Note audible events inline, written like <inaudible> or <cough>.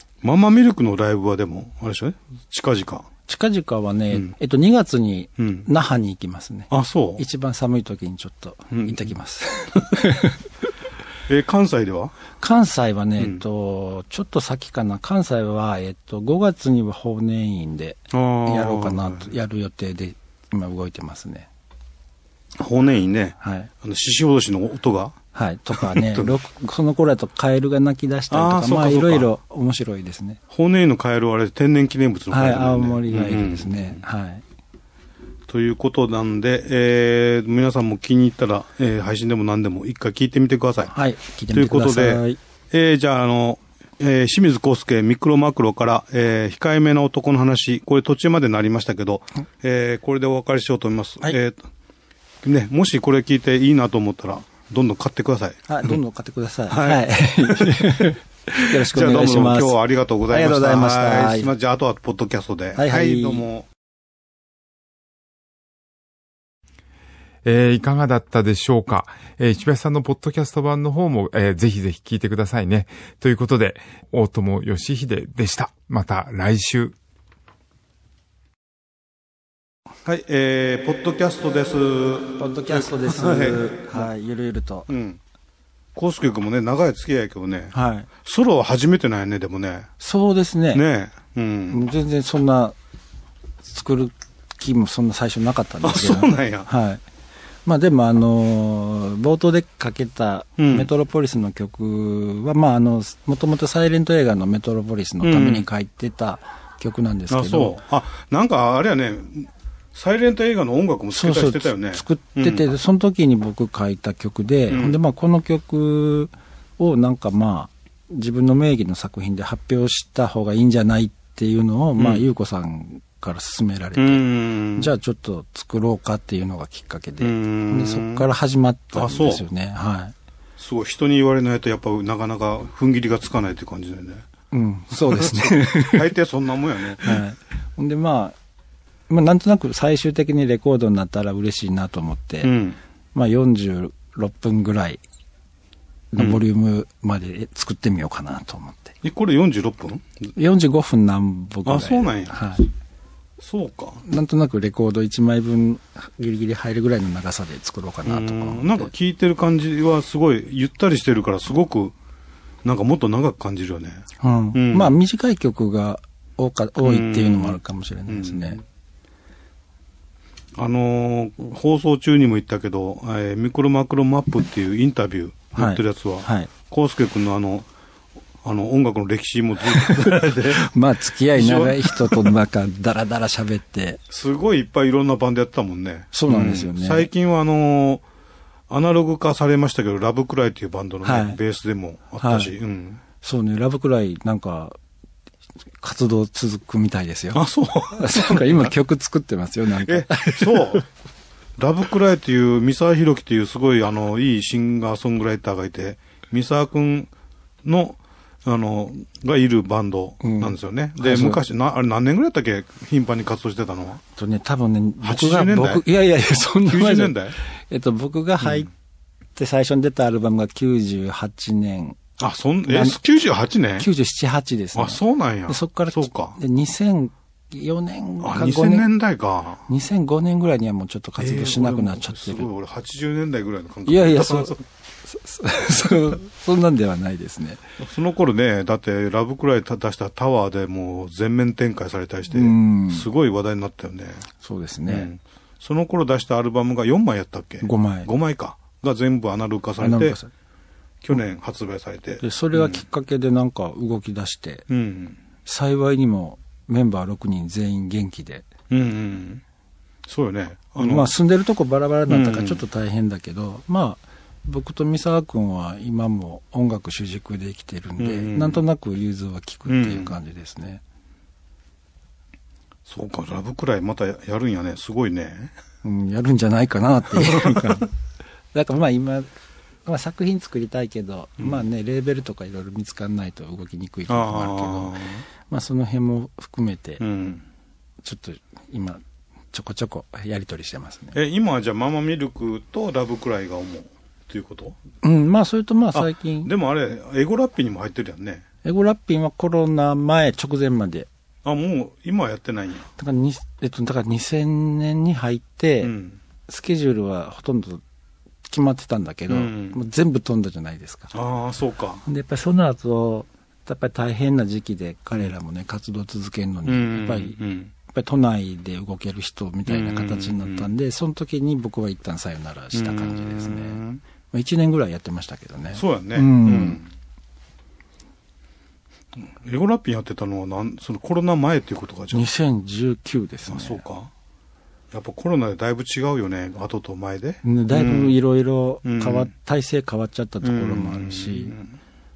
ママミルクのライブはでも、あれでしょ近々。近々はね、うんえっと2月にうん那覇に行きますね。あ、そう。一番寒い時にちょっと行ってきます。えー関西では関西はね、んえっと、ちょっと先かな。関西は、えっと、5月には法年院でややろうかなと、やる予定で今動いてますね。骨にね、はい。あの、獅子おどしの音が。はい。とか <laughs> ね、ロックその頃だとカエルが鳴き出したりあーとそか、うまあかそういかろいろ面白いですね。骨にのカエルはあれ、天然記念物のカはエい。ルな青んで、森がいるですうんね。はい。ということなんで、えー皆さんも気に入ったら、えー配信でも何でも一回聞いてみてください。はい。聞いてといみうてくこだとさい。で、えーじゃあ、あの、えー清水康介、ミクロマクロから、えー控えめな男の話、これ途中までなりましたけど、えーこれでお別れしようと思います。はいえーね、もしこれ聞いていいなと思ったら、どんどん買ってください。あ、どんどん買ってください。ははい <laughs> い。よろしくじゃおあど願いうもしどうもます。今日はありがとうございました。ありがとうございましたはすいません。じゃあ、あとはポッドキャストで。はいはいどうも。えーいかがだったでしょうか、えー石橋さんのポッドキャスト版の方も、えーぜひぜひ聞いてくださいね。ということで、大友義秀でした。また来週。はい、えー、ポッドキャストです。うポッドキャストです。はいはい。ゆるゆると。ん。コ介君もね、長い付き合いやけどね、はい。ソロは初めてなんやね、でもね。そうですね。ねえ。うん。全然そんな、作る気もそんな最初なかったんであ、すけそど。うなんや。はい。まあでもあのー冒頭でかけたうんメトロポリスの曲は、まああの、もともとサイレント映画のメトロポリスのために書いてた曲なんですけど、あ、そう。あ、なんかあれやね、サイレント映画の音楽もそ付うけたりそうしてたよね。作ってて、うんその時に僕書いた曲で、うんでまあこの曲をなんかまあ自分の名義の作品で発表した方がいいんじゃないっていうのを、まあうん優子さんから勧められうて、ん。じゃあちょっと作ろうかっていうのがきっかけで、うんでそこから始まったんですよね。はい。すごい、人に言われないとやっぱなかなか踏ん切りがつかないって感じ <laughs> だよね。うん、そうですね。大抵そんなもんやね。はい。ほんでまあ、まあ、なんとなく最終的にレコードになったら嬉しいなと思って、うん。まあ、46分ぐらいのボリュームまで作ってみようかなと思って。えこれ46分45分何本ぐらいあそうなんやはい。そうか。なんとなくレコード1枚分ギリギリ入るぐらいの長さで作ろうかなとか思ってうんなんか聞いてる感じはすごいゆったりしてるからすごくなんかもっと長く感じるよね。うんうんまあ短い曲が多か多いっていうのもあるかもしれないですね。あのー放送中にも言ったけど、えーミクロマクロマップっていうインタビューやってるやつは、はい。コウスケ君のあの、あの音楽の歴史もずっ <laughs> とで、まあ付き合い長い人となんかダラダラ喋って、すごいいっぱいいろんなバンドやってたもんね。そうなんですよね。最近はあのーアナログ化されましたけど、ラブクライっていうバンドのね、はいベースでもあったし、はいうん。そうね、ラブくらいなんか活動続くみたいですよ。あ、そう。 <laughs> なんか今曲作ってますよ、なんか。え、そう。ラブクライという、三沢宏樹というすごい、あの、いいシンガーソングライターがいて、三沢くんの、あの、がいるバンドなんですよね。うんで、はいそう昔、な、あれ何年ぐらいだったっけ頻繁に活動してたのは。とね、多分ね、僕80が、年代僕、いやいやいや、そんな前90じゃ年代えっと、僕が入って最初に出たアルバムが98年、あ、そん、え、なん98年97、8ですね。あ、そうなんや。でそこから、そうか。で2004年あ、か5 2000年、年代か。 2005年ぐらいにはもうちょっと活動しなくなっちゃってえる。ー俺もすごい、俺80年代ぐらいの感覚いやいや、そう、 <laughs> そ、そう、そんなんではないですね。その頃ね、だって、ラブクライ出したタワーでもう全面展開されたりしてうん、すごい話題になったよね。そうですうねん。その頃出したアルバムが4枚やったっけ5枚。 5枚か。が全部アナログ化さあれなんてか、さ去年発売されて。で、それはきっかけでなんか動き出して、うん。幸いにもメンバー6人全員元気で、うんうん。そうよね。あの、まあ住んでるとこバラバラだったかうんらちょっと大変だけど、まあ僕と三沢君は今も音楽主軸で生きてるんで、うんなんとなく融通は聞くっていう感じですね、そうか、ラブクライまたややるんやね。すごいね。うんやるんじゃないかなって <laughs> いうかだからまあ今、まあ、作品作りたいけど、まあねレーベルとかいろいろ見つかんないと動きにくいとこもあるけどあまあその辺も含めてー。うん。ちょっと今ちょこちょこやり取りしてますねえ、今はじゃあママミルクとラブクライが思う。ということうんまあそれとまあ最近でもあれ、エゴラッピーにも入ってるやんね。エゴラッピンはコロナ前直前まであ、もう今はやってないんや。だからに、えっと、だから2000年に入って、うん。スケジュールはほとんど決まってたんだけど、うんもう全部飛んだじゃないですか。ああ、そうか。で、やっぱりその後、やっぱり大変な時期で彼らもね、活動続けるのに、うん。やっぱり、うやん。っぱり都内で動ける人みたいな形になったんで、その時に僕は一旦さよならした感じですうね。んまあ、1年ぐらいやってましたけどね。そうやね。うんうんエゴラッピンやってたのはなん、そのコロナ前っていうことか、じゃあ。 2019ですね。あそうか。やっぱコロナでだいぶ違うよね、後と前で。ねだいぶいろいろ変わ、うん体制変わっちゃったところもあるし、うん